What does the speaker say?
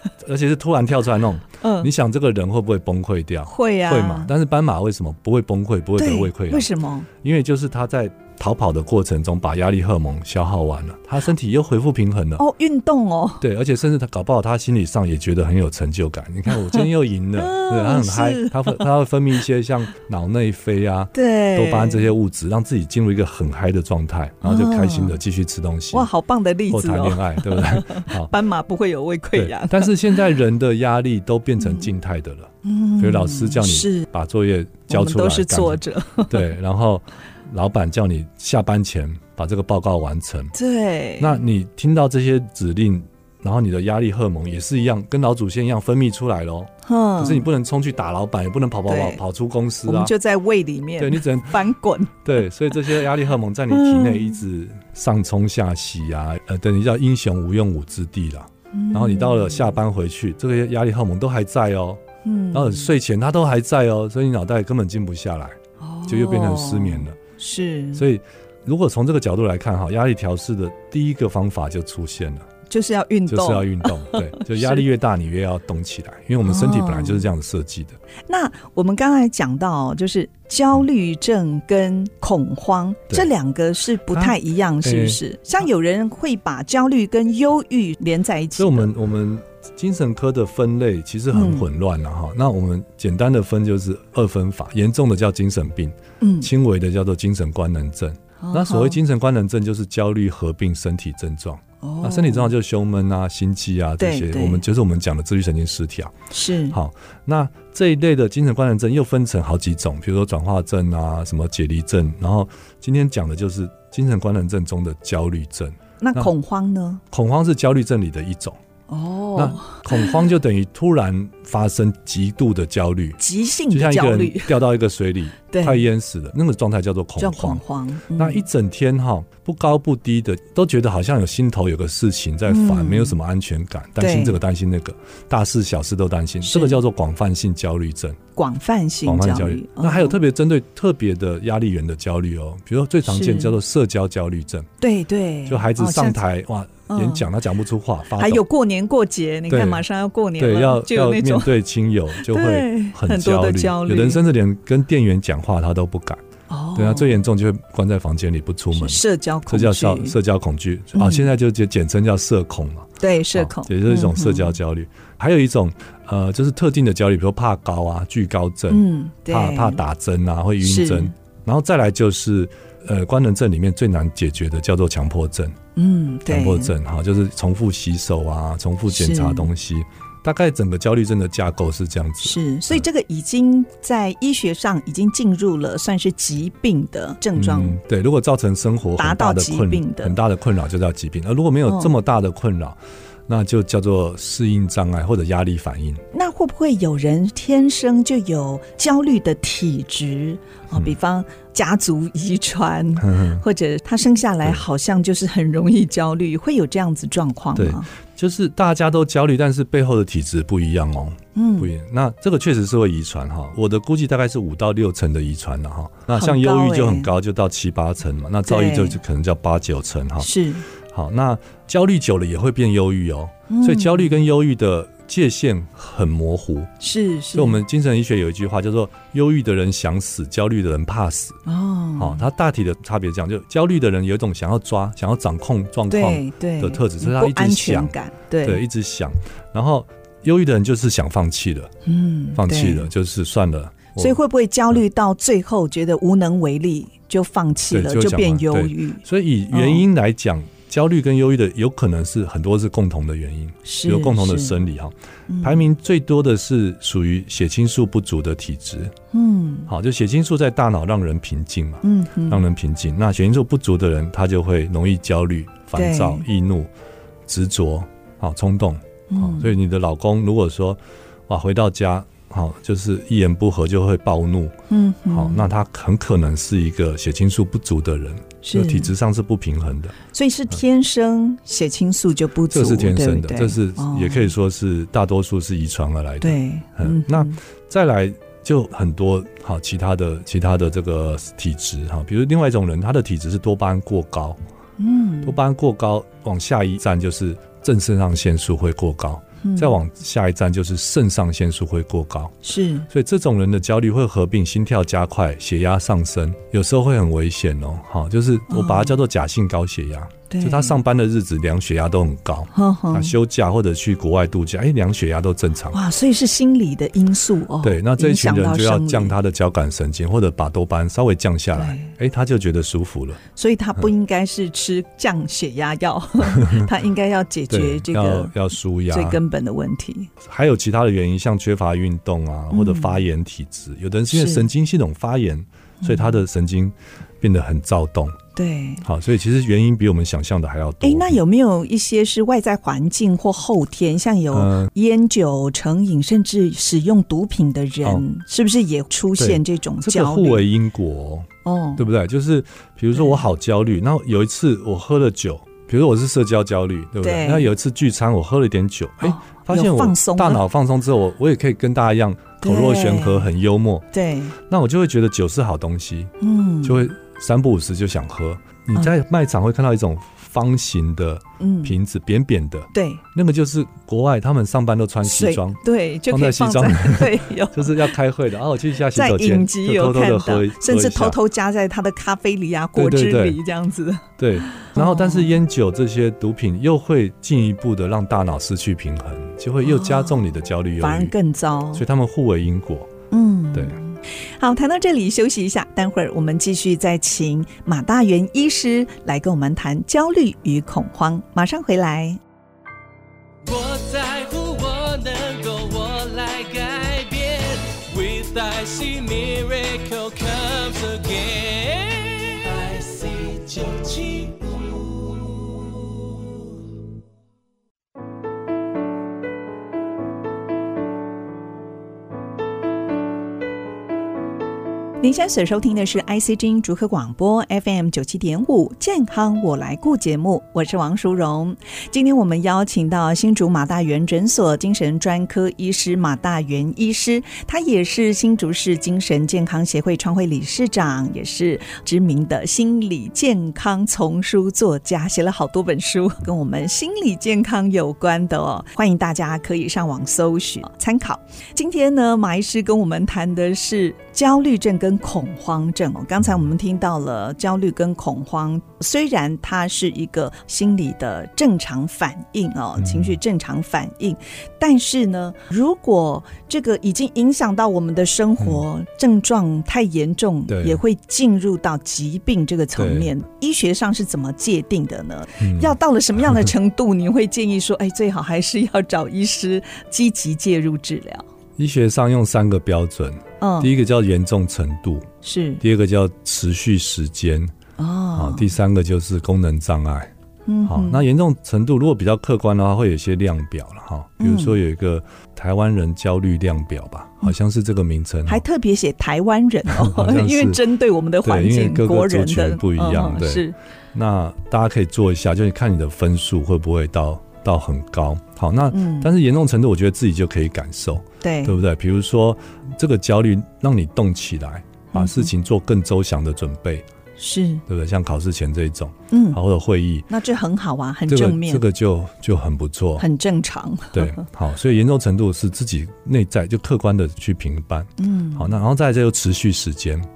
而且是突然跳出来弄，嗯，你想这个人会不会崩溃掉？会呀、啊，会嘛。但是斑马为什么不会崩溃，不会得胃溃疡？为什么？因为就是他在逃跑的过程中把压力荷尔蒙消耗完了，他身体又恢复平衡了。哦，运动哦。对，而且甚至他搞不好他心理上也觉得很有成就感。你看我今天又赢了， 嗯对，他很嗨，他会他会分泌一些像脑内啡啊、对多巴胺这些物质，让自己进入一个很嗨的状态，然后就开心的继续吃东西。哦哇，好棒的例子哦！或谈恋爱，对不对？好，斑马不 会有胃溃疡，但是。是现在人的压力都变成静态的了，嗯，所以老师叫你把作业交出来，都是坐着，对，然后老板叫你下班前把这个报告完成，对，那你听到这些指令，然后你的压力荷尔蒙也是一样，跟老祖先一样分泌出来喽，哼可是你不能冲去打老板，也不能跑跑跑嗯对跑出公司我啊们。就在胃里对面你只能翻滚，对，所以这些压力荷尔蒙在你体内一直上冲下洗 啊，呃，等于叫英雄无用武之地啦。嗯然后你到了下班回去，这些压力荷尔蒙都还在哦，嗯， 然后睡前它都还在哦，所以你脑袋根本静不下来，就又变成失眠了哦。。是，所以如果从这个角度来看哈，压力调试的第一个方法就出现了，就是要运就是要动。运动。对，就压力越大，你越要动起来，因为我们身体本来就是这样子设计的。那我们刚才讲到，就是焦虑症跟恐慌对啊这两个是不太一样，是不是？像有人会把焦虑跟忧郁连在一起所的，以我们我们精神科的分类其实很混乱了嗯哈。那我们简单的分就是二分法，严重的叫精神病，嗯，哦轻微的叫做精神官能症。那所谓精神官能症，就是焦虑合并身体症状。哦，那身体症状就是胸闷啊、心悸啊这对些，对嗯我们就是我们讲的自律神经失调。是好，那这一类的精神官能症又分成好几种，比如说转化症啊、什么解离症，然后今天讲的就是精神官能症中的焦虑症。那那恐慌呢？恐慌是焦虑症里的一种，哦，，那恐慌就等于突然发生极度的焦 虑急性就的像一焦个人虑，掉到一个水里， 对，快淹死了，那个状态叫做恐叫恐慌。慌。那嗯一整天哈不高不低的，都觉得好像有心头有个事情在烦，嗯没有什么安全感，担心这个担心那个，大事小事都担心，是这个叫做广泛性焦虑症。广泛性广泛焦焦虑虑，，那还有特哦别针对特别的压力源的焦虑哦，比如说最常是见叫做社交焦虑症，对对，就孩子哦上像台哇嗯演讲他讲不出话，发抖还有过年过节，你对看马上要过年对要了，就要有那面种对亲 友就会对很多焦的虑，焦虑。有的人甚至连跟店员讲话他都不敢，哦，对啊，最严重就会关在房间里不出门是。社交恐这惧，叫社社交恐惧啊，嗯现在就简简称叫社恐嘛，对社恐啊，也就是一种社交嗯焦虑。还有一种呃，就是特定的焦虑，比如怕高啊、惧高症、嗯，对，怕怕打针啊、会晕是针，然后再来就是呃，官能症里面最难解决的叫做强迫症，嗯，强对，迫症哈，就是重复洗手啊，重复检查是东西。大概整个焦虑症的架构是这样子，是，所以这个已经在医学上已经进入了算是疾病的症状。嗯。对，如果造成生活达很到大的疾困病的哦很大的困扰，就叫疾病。而如果没有这么大的困扰，那就叫做适应障碍或者压力反应。那会不会有人天生就有焦虑的体质啊？嗯比方家族遗 传，哼哼或者他生下来对好像就是很容易焦虑，会有这样子状况吗？就是大家都焦虑，但是背后的体质不一样哦，嗯不一样。那这个确实是会遗传哈，我的估计大概是五到六成的遗传了哈。那像很高忧郁就欸很高，就到七八成嘛。那躁郁就对就可能叫八九成哈。是，好，那焦虑久了也会变忧郁哦，嗯所以焦虑跟忧郁的界限很模糊。是是，所以我们精神医学有一句话叫做“忧郁的人想死，焦虑的人怕死”哦，哦，它大体的差别讲，就焦虑的人有一种想要抓、想要掌控状况，对对的特质所以他不一直安全想感，对对，一直想，然后忧郁的人就是想放弃了，嗯，放弃对了，就是算了。我所以会不会焦虑到最后觉得无能为力，就放弃对了，就就想变完忧对郁？所以以原因来讲，哦焦虑跟忧郁的有可能是很多是共同的原因，是有共同的是生理哈。嗯排名最多的是属于血清素不足的体质，嗯好，就血清素在大脑让人平静嘛。嗯嗯让人平静。那血清素不足的人，他就会容易焦虑、烦躁、易怒、执着、好冲动。好、嗯所以你的老公如果说哇，回到家好，就是一言不合就会暴怒，嗯好，嗯那他很可能是一个血清素不足的人，就是体质上是不平衡的。所以是天生血清素就不足，嗯这是天对生的，不对这是哦也可以说是大多数是遗传而来的。对，嗯嗯，那再来就很多好其他的其他的这个体质哈，比如另外一种人，他的体质是多巴胺过高，嗯多巴胺过高，往下一站就是正肾上腺素会过高，嗯再往下一站就是肾上腺素会过高，是所以这种人的焦虑会合并心跳加快、血压上升，有时候会很危险哦。好，就是我把它叫做假性高血压，哦对，哦就他上班的日子量血压都很高，呵呵他休假或者去国外度假，哎，量血压都正常。哇，所以是心理的因素哦，对，那这一影群响人到就要生理降，他的交感神经，或者把多巴胺稍微降下来，哎，他就觉得舒服了。所以他不嗯应该是吃降血压药， 他应该要解决对，这要个要舒压，最根本的问题，还有其他的原因，像缺乏运动啊，嗯或者发炎体质。有的人是因为是嗯神经系统发炎，所以他的神经变得很躁动。对。好，所以其实原因比我们想象的还要多。嗯哎，那有没有一些是外在环境或后天，像有嗯，烟酒成瘾，甚至使用毒品的人，哦是不是也出现这种这个焦互虑？为因果、哦，哦，对不对？就是比如说我好焦虑，那有一次我喝了酒，比如说我是社交焦虑，对不对对？那有一次聚餐我喝了一点酒，哎、哦发现有我放松大了脑放松之后，我我也可以跟大家一样口若悬河，很幽默。对，那我就会觉得酒是好东西，嗯，就会三不五时就想喝。你在卖场会看到一种方形的嗯，瓶子，扁扁的，对，那个就是国外他们上班都穿西水装，对，就放可以在西放装在 对有。就是要开会的啊，我去一下洗在手影间，集就有偷偷看的到喝一，，甚至偷喝一下偷加在他的咖啡里啊、对果汁对对里这样子。对。然后，但哦是烟酒这些毒品又会进一步的让大脑失去平衡，就会又加重你的焦虑忧反而郁，更糟所。以他们互为因果。嗯，对。好，谈到这里休息一下，待会儿我们继续再请马大元医师来跟我们谈焦虑与恐慌。马上回来。我在乎，我能够，我来改变。With I see miracle comes again。I see 九七五。您现在所收听的是 IC 之音逐客广播 FM 九七点五健康我来顾节目，我是王淑荣。今天我们邀请到新竹马大元诊所精神专科医师马大元医师，他也是新竹市精神健康协会创会理事长，也是知名的心理健康丛书作家，写了好多本书跟我们心理健康有关的哦，欢迎大家可以上网搜寻参考。今天呢，马医师跟我们谈的是焦虑症跟恐慌症哦。刚才我们听到了焦虑跟恐慌，虽然它是一个心理的正常反应哦，嗯情绪正常反应，但是呢，如果这个已经影响到我们的生活，症状太严重，嗯对也会进入到疾病这个层对面。医学上是怎么界定的呢？嗯要到了什么样的程度，你会建议说，哎，最好还是要找医师积极介入治疗。医学上用三个标准，嗯，第一个叫严重程度，是第二个叫持续时间，哦啊，，第三个就是功能障碍。嗯好，那严重程度如果比较客观的话，会有一些量表了哈，比如嗯说有一个台湾人焦虑量表吧，好像是这个名称哦。还特别写台湾人哦 好像，是因为针对我们的环对因境为、各个国人族的群不一样嗯对是那大家可以做一下，就是看你的分数会不会到到很高。好，那嗯，哎但是严重程度，我觉得自己就可以感受，对对不对？比如说这个焦虑让你动起来，嗯把事情做更周详的准备，是对不对？像考试前这一种，嗯，好或者会议，那这很好啊，很这正个面，这个就就很不错。很正常，对，好，所以严重程度是自己内在就客观的去评判。嗯，好，那然后再来就持续时间，